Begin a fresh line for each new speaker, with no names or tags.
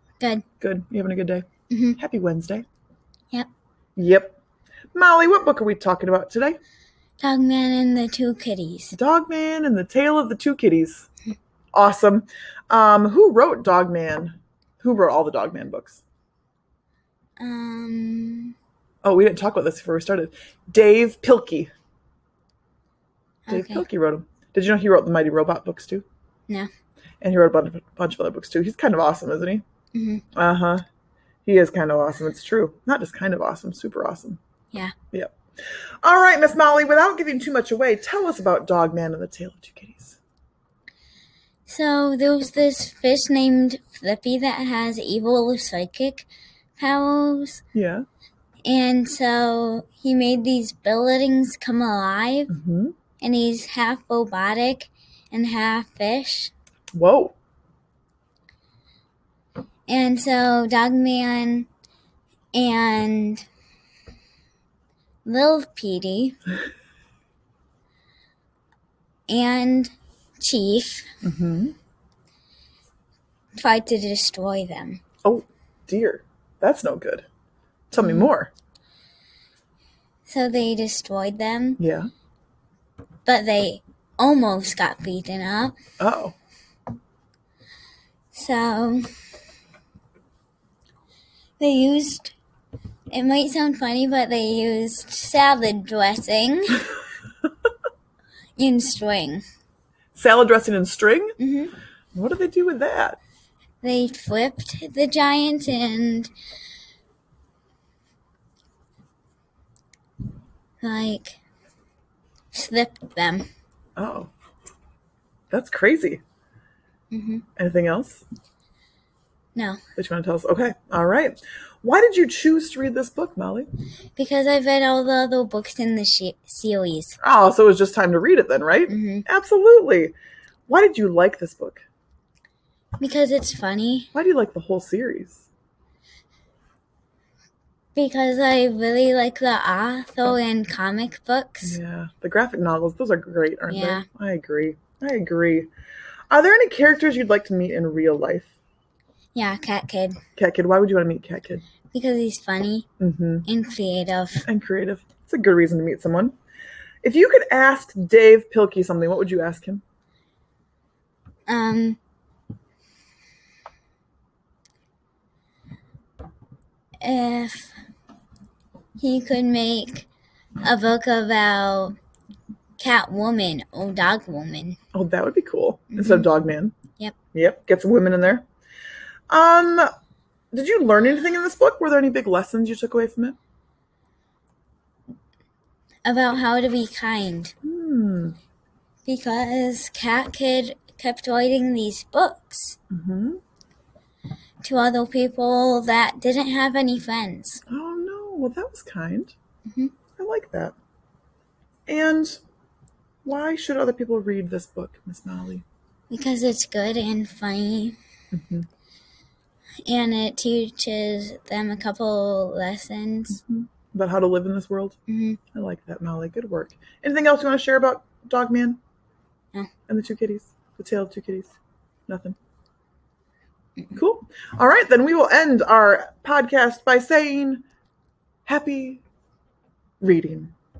Good.
Good. You having a good day?
Mhm.
Happy Wednesday.
Yep.
Yep. Molly, what book are we talking about today?
Dogman and the two kitties.
Dogman and the Tale of the Two Kitties. Awesome. Um, who wrote Dogman? Who wrote all the Dogman books?
Um,
Oh, we didn't talk about this before we started. Dave Pilkey. Dave
okay.
Pilkey wrote them. Did you know he wrote the Mighty Robot books too?
No.
And he wrote a bunch of, bunch of other books too. He's kind of awesome, isn't he?
hmm
Uh huh. He is kind of awesome. It's true. Not just kind of awesome, super awesome.
Yeah.
Yep. All right, Miss Molly, without giving too much away, tell us about Dogman and the Tale of Two Kitties.
So there was this fish named Flippy that has evil psychic powers,
Yeah.
and so he made these buildings come alive,
hmm
and he's half robotic and half fish.
Whoa.
And so Dogman and Lil Petey and Chief
hmm
tried to destroy them.
Oh, dear. That's no good. Tell me more.
So they destroyed them,
Yeah.
but they almost got beaten up.
Oh.
So they used it might sound funny, but they used salad dressing in string.
Salad dressing and string?
hmm
What do they do with that?
They flipped the giant and like slipped them.
Oh. That's crazy. Mm-hmm.
hmm
Anything else
No,
that you want to tell us? Okay. All right. Why did you choose to read this book, Molly?
because I've read all the other books in the she- series.
Oh, so it was just time to read it then, right?
hmm
Absolutely. Why did you like this book?
Because it's funny.
Why do you like the whole series?
Because I really like the author and comic books.
Yeah, the graphic novels, those are great, aren't
Yeah.
they? I agree. I agree. Are there any characters you'd like to meet in real life?
Yeah, Cat Kid.
Cat Kid, why would you want to meet Cat Kid?
Because he's funny
Mm-hmm.
and creative.
And creative. It's a good reason to meet someone. If you could ask Dave Pilkey something, what would you ask him?
Um, if he could make a book about Catwoman or Dog Woman,
Oh, that would be cool. Instead of Dog Man.
Yep.
Yep. Get some women in there. Um, did you learn anything in this book? Were there any big lessons you took away from it?
about how to be kind,
Hmm.
because Cat Kid kept writing these books
Mm-hmm.
to other people that didn't have any friends.
Oh no! Well, that was kind.
Mhm.
I like that. And why should other people read this book, Miss Molly?
Because it's good and funny,
Mhm.
and it teaches them a couple lessons.
About how to live in this world.
Mhm.
I like that, Molly. Good work. Anything else you want to share about Dogman
No.
and the two kitties? The tale of two kitties. Nothing. Cool. All right, then we will end our podcast by saying happy reading.